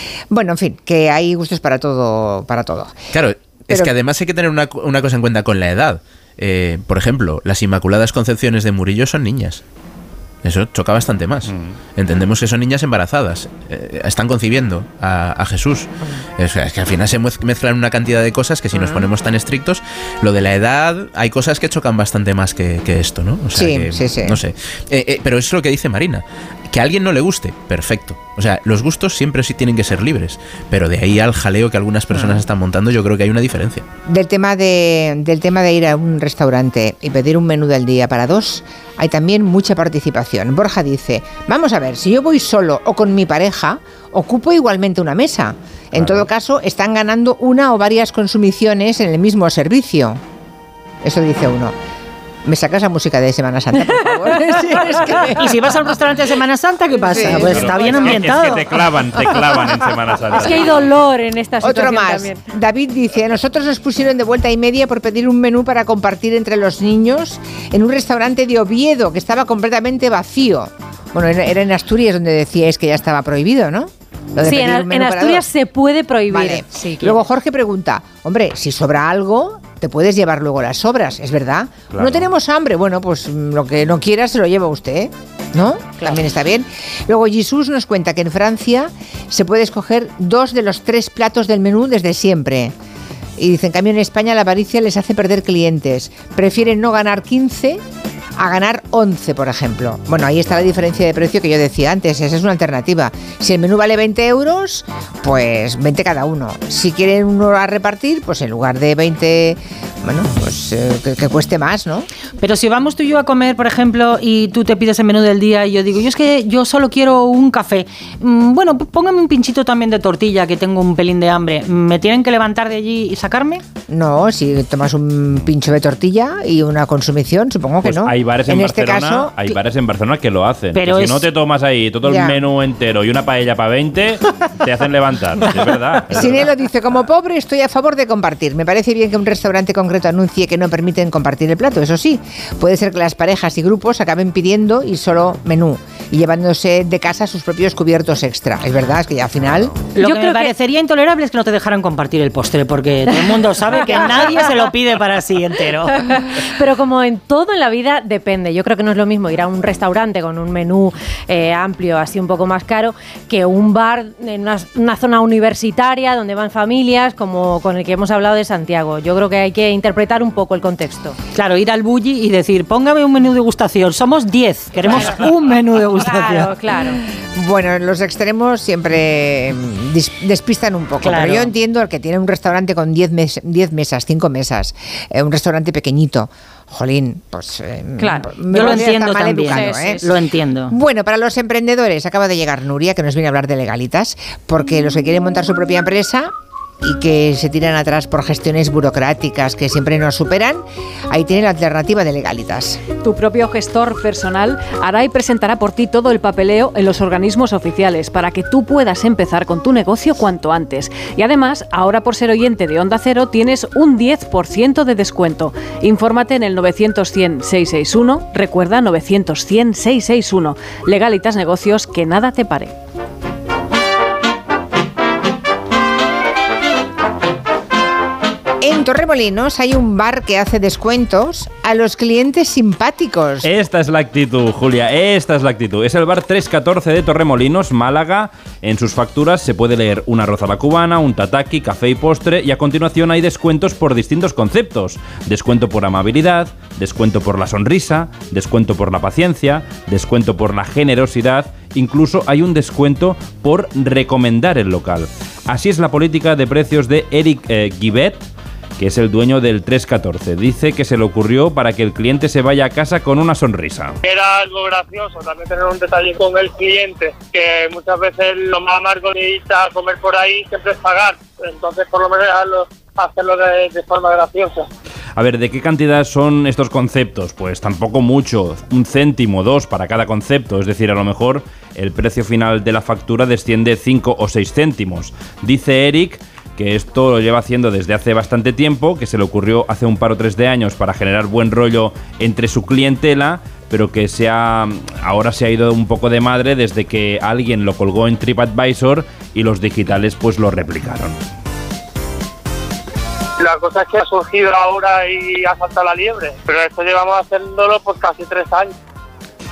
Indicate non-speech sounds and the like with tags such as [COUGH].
Bueno, en fin, que hay gustos para todo, para todo. Claro, es que además hay que tener una, una cosa en cuenta con la edad. Eh, por ejemplo, las Inmaculadas Concepciones de Murillo son niñas. Eso choca bastante más. Mm. Entendemos que son niñas embarazadas. Eh, están concibiendo a, Jesús. Es, que al final se mezclan una cantidad de cosas que si nos mm. ponemos tan estrictos, lo de la edad, hay cosas que chocan bastante más que, esto, ¿no? sí, sí, sí. No sé. Eh, pero es lo que dice Marina. Que a alguien no le guste, perfecto. O sea, los gustos siempre sí tienen que ser libres, pero de ahí al jaleo que algunas personas están montando, yo creo que hay una diferencia. Del tema de, del tema de ir a un restaurante y pedir un menú del día para dos, hay también mucha participación. Borja dice, vamos a ver, si yo voy solo o con mi pareja, ocupo igualmente una mesa. En todo caso, están ganando una o varias consumiciones en el mismo servicio. Eso dice uno. ¿Me sacas la música de Semana Santa, por favor? [LAUGHS] [LAUGHS] Y si vas a un restaurante de Semana Santa, ¿qué pasa? pues está bien ambientado. Es que te clavan, te clavan en Semana Santa. Es que hay dolor en esta situación Otro más. David dice, a nosotros nos pusieron de vuelta y media por pedir un menú para compartir entre los niños en un restaurante de Oviedo que estaba completamente vacío. Bueno, era en Asturias donde decíais que ya estaba prohibido, ¿no? sí, en, Asturias se puede prohibir. Luego Jorge pregunta, hombre, si sobra algo, te puedes llevar luego las sobras, ¿es verdad? No tenemos hambre, bueno, pues mm, lo que no quieras se lo lleva usted, ¿no? También está bien. Luego Jesús nos cuenta que en Francia se puede escoger dos de los tres platos del menú desde siempre. Y dicen, en cambio en España la avaricia les hace perder clientes. Prefieren no ganar 15 a ganar 11, por ejemplo. Bueno, ahí está la diferencia de precio que yo decía antes, esa es una alternativa. Si el menú vale 20 euros, pues 20 cada uno. Si quieren uno a repartir, pues en lugar de 20, bueno, pues eh, que, que cueste más, ¿no? Pero si vamos tú y yo a comer, por ejemplo, y tú te pides el menú del día y yo digo, yo es que yo solo quiero un café. Mm, Bueno, póngame un pinchito también de tortilla, que tengo un pelín de hambre. ¿Me tienen que levantar de allí y sacarme? No, si tomas un pincho de tortilla y una consumición, supongo que Pues no. Hay bares en, este Barcelona, caso, hay bares en Barcelona que lo hacen. Pero Que es- si no te tomas ahí todo el menú entero y una paella para 20, te hacen levantar. Es verdad. es Sinelo verdad. dice, como pobre estoy a favor de compartir. Me parece bien que un restaurante concreto anuncie que no permiten compartir el plato. Eso sí, puede ser que las parejas y grupos acaben pidiendo y solo menú y llevándose de casa sus propios cubiertos extra. Es verdad, es que ya al final... Lo que me parecería intolerable es que no te dejaran compartir el postre, porque todo el mundo sabe que nadie se lo pide para sí entero. [LAUGHS] Pero como en todo en la vida depende. Yo creo que no es lo mismo ir a un restaurante con un menú eh, amplio, así un poco más caro, que un bar en una, una zona universitaria donde van familias, como con el que hemos hablado de Santiago. Yo creo que hay que interpretar un poco el contexto. Claro, ir al bully y decir, póngame un menú de gustación. Somos 10, queremos un menú de gustación. Claro, claro. Bueno, los extremos siempre mm, despistan un poco. Claro. Pero yo entiendo el que tiene un restaurante con 10 mes- 10 mesas, 5 mesas, eh, un restaurante pequeñito. Jolín, pues... eh, Claro, me yo lo entiendo también. educado, Sí, ¿eh? sí, Lo entiendo. Bueno, para los emprendedores acaba de llegar Nuria, que nos viene a hablar de legalitas, porque los que quieren montar su propia empresa y que se tiran atrás por gestiones burocráticas que siempre nos superan, ahí tiene la alternativa de legalitas. Tu propio gestor personal hará y presentará por ti todo el papeleo en los organismos oficiales para que tú puedas empezar con tu negocio cuanto antes. Y además, ahora por ser oyente de Onda Cero tienes un 10% de descuento. Infórmate en el 900-100-661. Recuerda 900-100-661. Legalitas Negocios, que nada te pare. En Torremolinos hay un bar que hace descuentos a los clientes simpáticos. Esta es la actitud, Julia, esta es la actitud. Es el bar 314 de Torremolinos, Málaga. En sus facturas se puede leer una arroz a la cubana, un tataki, café y postre y a continuación hay descuentos por distintos conceptos. Descuento por amabilidad, descuento por la sonrisa, descuento por la paciencia, descuento por la generosidad, incluso hay un descuento por recomendar el local. Así es la política de precios de Eric eh, que es el dueño del 314. Dice que se le ocurrió para que el cliente se vaya a casa con una sonrisa. Era algo gracioso también tener un detalle con el cliente, que muchas veces lo más amargo de a comer por ahí siempre es pagar. Entonces, por lo menos hacerlo, hacerlo de, de forma graciosa. A ver, ¿de qué cantidad son estos conceptos? Pues tampoco mucho, un céntimo, dos para cada concepto, es decir, a lo mejor el precio final de la factura desciende 5 o 6 céntimos. Dice Eric que esto lo lleva haciendo desde hace bastante tiempo, que se le ocurrió hace un par o tres de años para generar buen rollo entre su clientela, pero que se ha, ahora se ha ido un poco de madre desde que alguien lo colgó en TripAdvisor y los digitales pues lo replicaron. La cosa es que ha surgido ahora y ha saltado la liebre, pero esto llevamos haciéndolo por casi tres años.